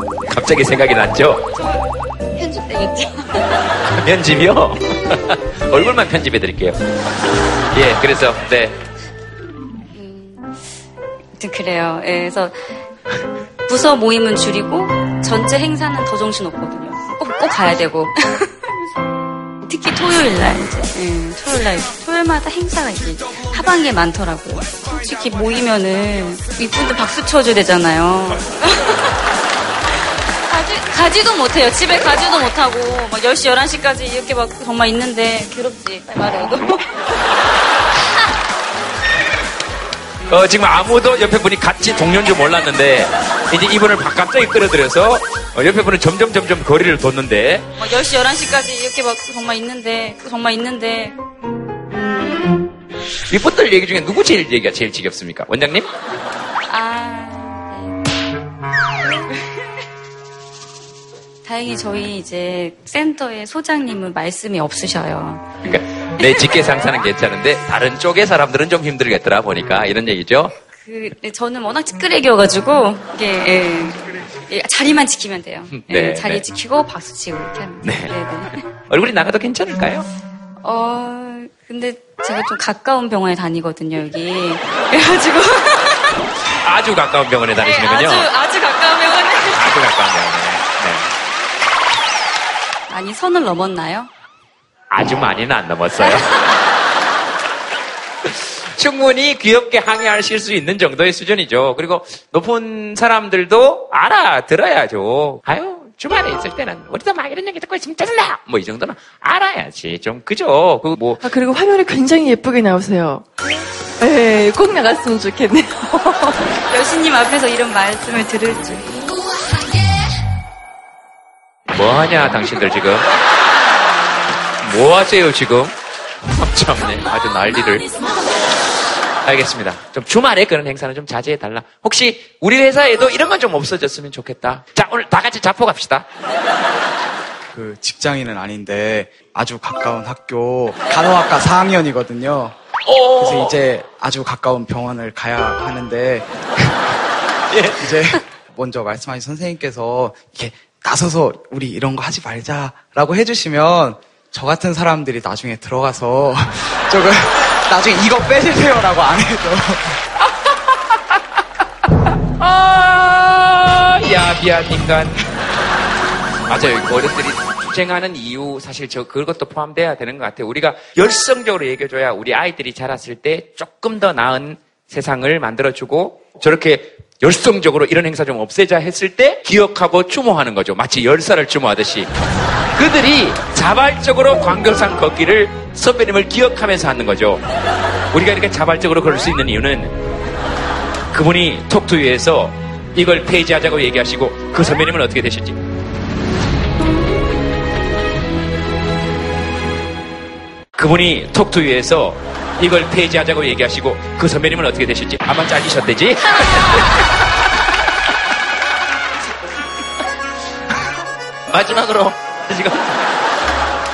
갑자기 생각이 났죠? 편집되겠죠. 편집이요? 얼굴만 편집해 드릴게요. 예, 그래서, 네. 아무튼 그래요. 예, 그래서 부서 모임은 줄이고 전체 행사는 더 정신 없거든요. 꼭, 꼭 가야 되고. 특히 토요일 날 예, 토요일 날 토요일마다 행사가 이제 하반기에 많더라고요. 솔직히 모이면은 이분들 박수 쳐줘야 되잖아요. 가지, 가지도 못해요. 집에 가지도 못하고 막 10시 11시까지 이렇게 막 정말 있는데 괴롭지. 말해요. 어, 지금 아무도 옆에 분이 같이 동료인 줄 몰랐는데, 이제 이분을 바- 갑자기 끌어들여서, 어, 옆에 분은 점점 점점 거리를 뒀는데, 막 10시 11시까지 이렇게 막 정말 있는데 정말 있는데 이분들 얘기 중에 누구 제일 얘기가 제일 지겹습니까? 원장님? 아 네. 다행히 저희 이제 센터의 소장님은 말씀이 없으셔요. 그러니까 내 직계 상사는 괜찮은데 다른 쪽의 사람들은 좀 힘들겠더라 보니까 이런 얘기죠. 그 네, 저는 워낙 찌끄레기여가지고 이게 예, 예, 자리만 지키면 돼요. 예, 네, 자리 네. 지키고 박수 치고 이렇게 하면. 네. 네, 네. 얼굴이 나가도 괜찮을까요? 어 근데 제가 좀 가까운 병원에 다니거든요 여기. 그래가지고 아주 가까운 병원에 네, 다니시는군요. 아주 아주 가까운 병원에. 아주 가까운 병원에. 네. 아니 선을 넘었나요? 아주 많이는 안 넘었어요. 충분히 귀엽게 항의하실 수 있는 정도의 수준이죠. 그리고 높은 사람들도 알아들어야죠. 아유, 주말에 있을 때는 우리도 막 이런 얘기 듣고 있으면 짜증나! 뭐 이 정도는 알아야지. 좀, 그죠? 그 뭐, 아, 그리고 화면이 굉장히 예쁘게 나오세요. 네, 꼭 나갔으면 좋겠네요. 여신님 앞에서 이런 말씀을 들을 줄. 뭐 하냐, 당신들 지금? 뭐 하세요, 지금? 참네. 아주 난리를. 알겠습니다. 좀 주말에 그런 행사는 좀 자제해 달라. 혹시 우리 회사에도 이런 건 좀 없어졌으면 좋겠다. 자, 오늘 다 같이 자포 갑시다. 그 직장인은 아닌데 아주 가까운 학교 간호학과 4학년이거든요. 그래서 이제 아주 가까운 병원을 가야 하는데 이제 먼저 말씀하신 선생님께서 이렇게 나서서 우리 이런 거 하지 말자라고 해주시면 저 같은 사람들이 나중에 들어가서 조금 나중에 이거 빼주세요라고 안 해도 아, 야비한 인간. 맞아요. 그 어른들이 투쟁하는 이유 사실 저 그것도 포함돼야 되는 것 같아요. 우리가 열성적으로 얘기해줘야 우리 아이들이 자랐을 때 조금 더 나은 세상을 만들어주고 저렇게 열성적으로 이런 행사 좀 없애자 했을 때 기억하고 추모하는 거죠. 마치 열사를 추모하듯이. 그들이 자발적으로 광교산 걷기를 선배님을 기억하면서 하는 거죠. 우리가 이렇게 자발적으로 걸을 수 있는 이유는 그분이 톡투유에서 이걸 폐지하자고 얘기하시고 그 선배님은 어떻게 되실지. 그분이 톡투유에서 이걸 폐지하자고 얘기하시고 그 선배님은 어떻게 되실지 아마 잘리셨대지? 마지막으로 지금